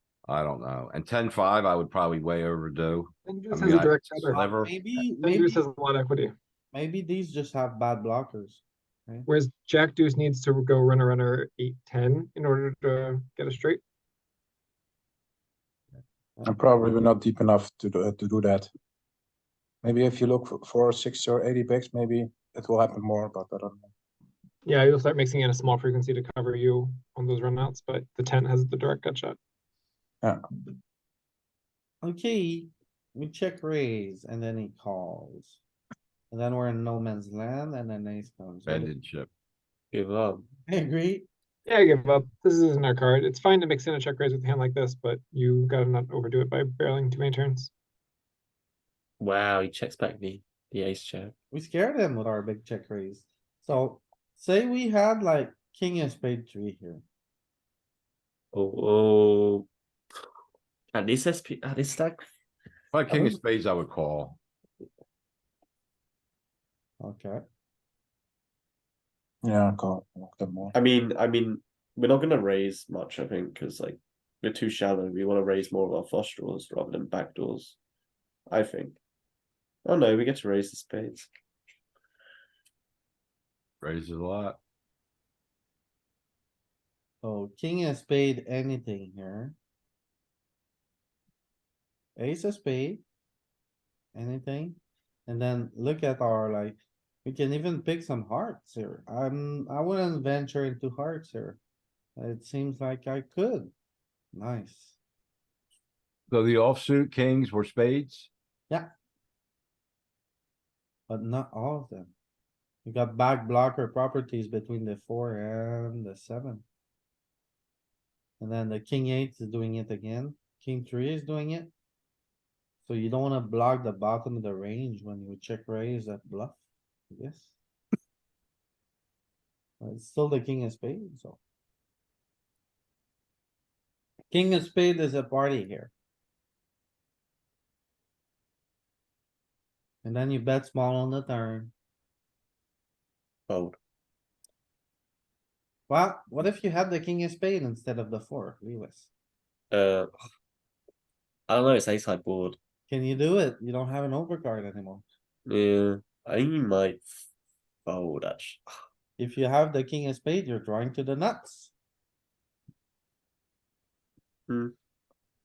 I don't know. And ten five, I would probably way overdue. And I Deuce has mean, a I- direct shot. Sliver. Uh, Maybe, And maybe, Deuce has a lot of equity, maybe these just have bad blockers. whereas Jack Deuce needs to go runner, runner, eight, ten in order to get a straight. And probably we're not deep enough to do, to do that. Maybe if you look for- for six or eighty bigs, maybe it will happen more, but I don't know. Yeah, you'll start mixing in a small frequency to cover you on those runouts, but the ten has the direct gut shot. Okay, we check raise and then he calls. And then we're in no man's land and then ace comes. What do you- Banded chip. Give up. I Agree, Yeah, I give up. This isn't our card. It's fine to mix in a check raise with a hand like this, but you gotta not overdo it by barreling too many turns. Wow, he checks back the the ace check. we scared him with our big check raise. So say we had like king and spade three here. Oh, oh. At this SP, at this stack, If I had king of wouldn't- spades, I would call. Okay, Yeah, call, look them more. I mean, I mean, we're not gonna raise much, I think, because like we're too shallow. We want to raise more of our flush draws rather than back doors. I think. Oh no, we get to raise the spades. Raises a lot. so king and spade, anything here? Ace of spade. Anything? And then look at our like, we can even pick some hearts here. I'm, I wouldn't venture into hearts here. It seems like I could. Nice. So the offsuit kings were spades. But not all of them. You got back blocker properties between the four and the seven. And then the king eight is doing it again, king three is doing it. So you don't wanna block the bottom of the range when you check raise that bluff, I guess. But It's still the king of spades, so. King of spade is a party here. And then you bet small on the turn. Fold. Well, what if you had the king of spade instead of the four, Lewis? Uh, I don't know. It's ace high board. Can you do it? You don't have an overcard anymore. Yeah, Uh, I think we might fold actually. If you have the king of spade, you're drawing to the nuts.